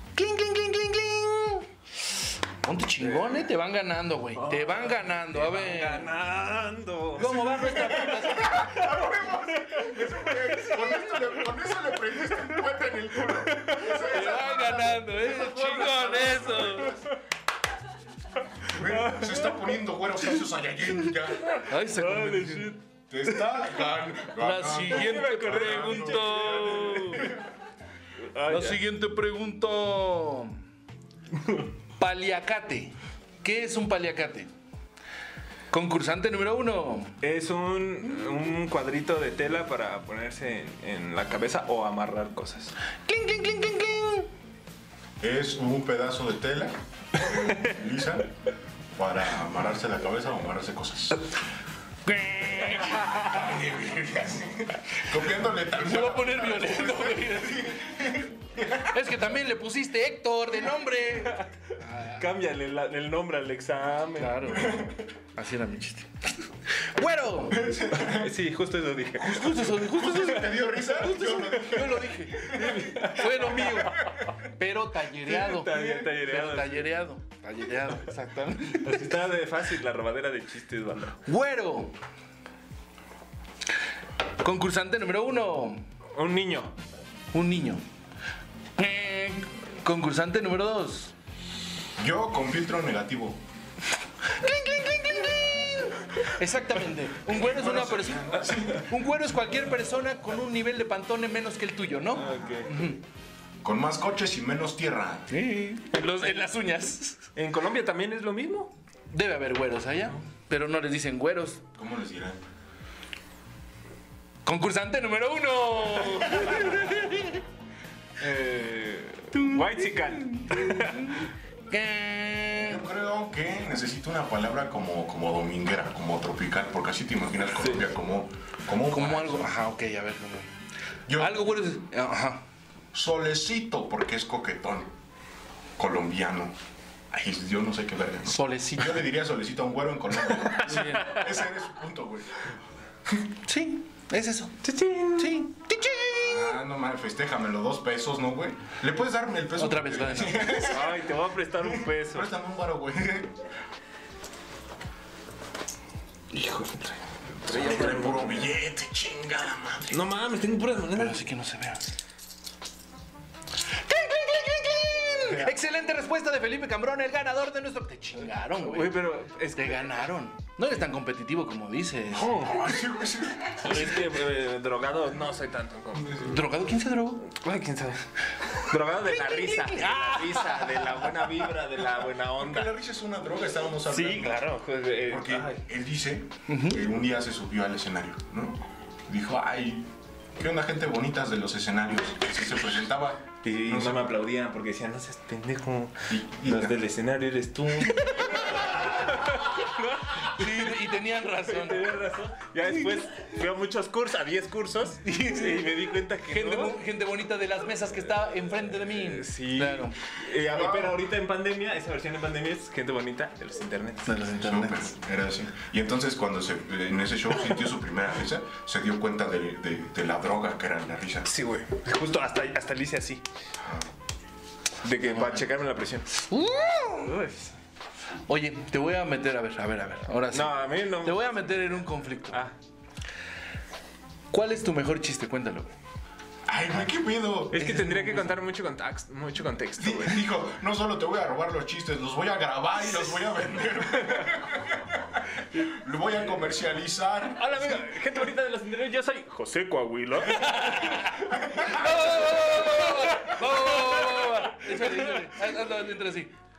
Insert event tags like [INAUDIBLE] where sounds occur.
Cling, cling, cling, cling, cling. Ponte chingón, eh, Te van ganando, güey. Te van ganando. A ver. Ganando. ¿Cómo va nuestra Con, esto le, con eso le prendiste un puente en el culo. Te va ganando, eh. Chingón eso. Güey, Se está poniendo güero, se hizo Saiyajin ya. Ay, se Holy convirtió. shit. Te está gan- La ganando. siguiente ganando. pregunta. Ay, La ya. siguiente pregunta. Paliacate. ¿Qué es un paliacate? Concursante número uno. Es un, un cuadrito de tela para ponerse en, en la cabeza o amarrar cosas. Cling, cling, cling, cling, cling. Es un pedazo de tela [LAUGHS] que utiliza para amarrarse la cabeza o amarrarse [LAUGHS] cosas. Copiándole tal Se cual. va a poner violento, güey. Es que también le pusiste Héctor de nombre. Cámbiale la- el nombre al [LAUGHS] examen. Claro. Así era mi [LAUGHS] chiste. ¡Güero! [LAUGHS] Sí, justo eso dije. Justo eso, justo eso. ¿Te dio risa? Yo no dije. Yo lo dije. Fue lo mío. Pero tallereado. Talle- tallereado, Pero tallereado. Tallereado, [LAUGHS] exactamente. Así está de fácil la robadera de chistes, banda. Güero. Concursante número uno. Un niño. Un niño. Eh, Concursante número dos. Yo con filtro negativo. ¡Cling, cling, cling, cling, cling! Exactamente. Un güero es una persona. Un güero es cualquier persona con un nivel de pantone menos que el tuyo, ¿no? Con más coches y menos tierra. En, los- en las uñas. En Colombia también es lo mismo. Debe haber güeros allá, pero no les dicen güeros. ¿Cómo les dirán? Concursante número uno. Eh, White chican. Yo creo que necesito una palabra como, como dominguera, como tropical, porque así te imaginas Colombia como, como, un Como paraíso. algo. Ajá, ok, a ver. como- Yo, Algo güero es. Ajá. Solecito, porque es coquetón. Colombiano. Ay, yo no sé qué verga. Solecito. Yo le diría solecito a un güero en Colombia. Muy bien. Ese es su punto, güey. Sí, es eso. Chichín. Sí. ¡Tichín! Ah, no mames, festéjame los dos pesos, ¿no, güey? ¿Le puedes darme el peso? Otra vez, güey? no, Ay, te voy a prestar un peso. Préstame un varo, güey. Hijo de Traía por el puro billete, chingada madre. No mames, tengo puras Pero monedas. así que no se vea. ¡Clin, clin, clin, clin, clin! Excelente respuesta de Felipe Cambrón, el ganador de nuestro. Te chingaron, Güey, güey. pero es Te que. ganaron. No eres tan competitivo como dices. Oh, Ay, sí, güey, sí. es que eh, drogado no soy tanto como. ¿Drogado? ¿Quién se drogó? Ay, quién sabe. Drogado de la risa. De la risa, de la buena vibra, de la buena Porque la onda. risa es una droga, estábamos hablando. Sí, claro. pues, eh, Porque ay. él dice que un día se subió al escenario, ¿no? Dijo, ay, qué onda gente bonitas de los escenarios. Si se presentaba. Y no no sé, me aplaudían porque decían, no seas pendejo. Y- y- Los del escenario eres tú. Sí, y tenían razón. [LAUGHS] Tienes razón. Ya después fui a muchos cursos, a 10 cursos, y, y me di cuenta que. Gente, no. bu- gente bonita de las mesas que está enfrente de mí. Eh, Sí. Claro. Eh, a ver, pero ahorita en pandemia, esa versión en pandemia es gente bonita de los internet. De los súper, era así. Y entonces cuando se, en ese show sintió su primera risa, se dio cuenta de, de- de la droga que era la risa. Sí, güey. Justo hasta, hasta le hice así. De que para checarme la presión. Uy. Oye, te voy a meter, a ver, a ver, a ver. Ahora sí. No, a mí no. Te voy a meter en un conflicto. Ah, ¿Cuál es tu mejor chiste? Cuéntalo. Ay, güey, qué pedo. es que tendría que contar mucho contexto, mucho contexto, Di- güey. Dijo, no solo te voy a robar los chistes, los voy a grabar y los voy a vender. [LAUGHS] Los voy a comercializar. Hola, amigo. Gente bonita de los internet, yo soy José Coahuila.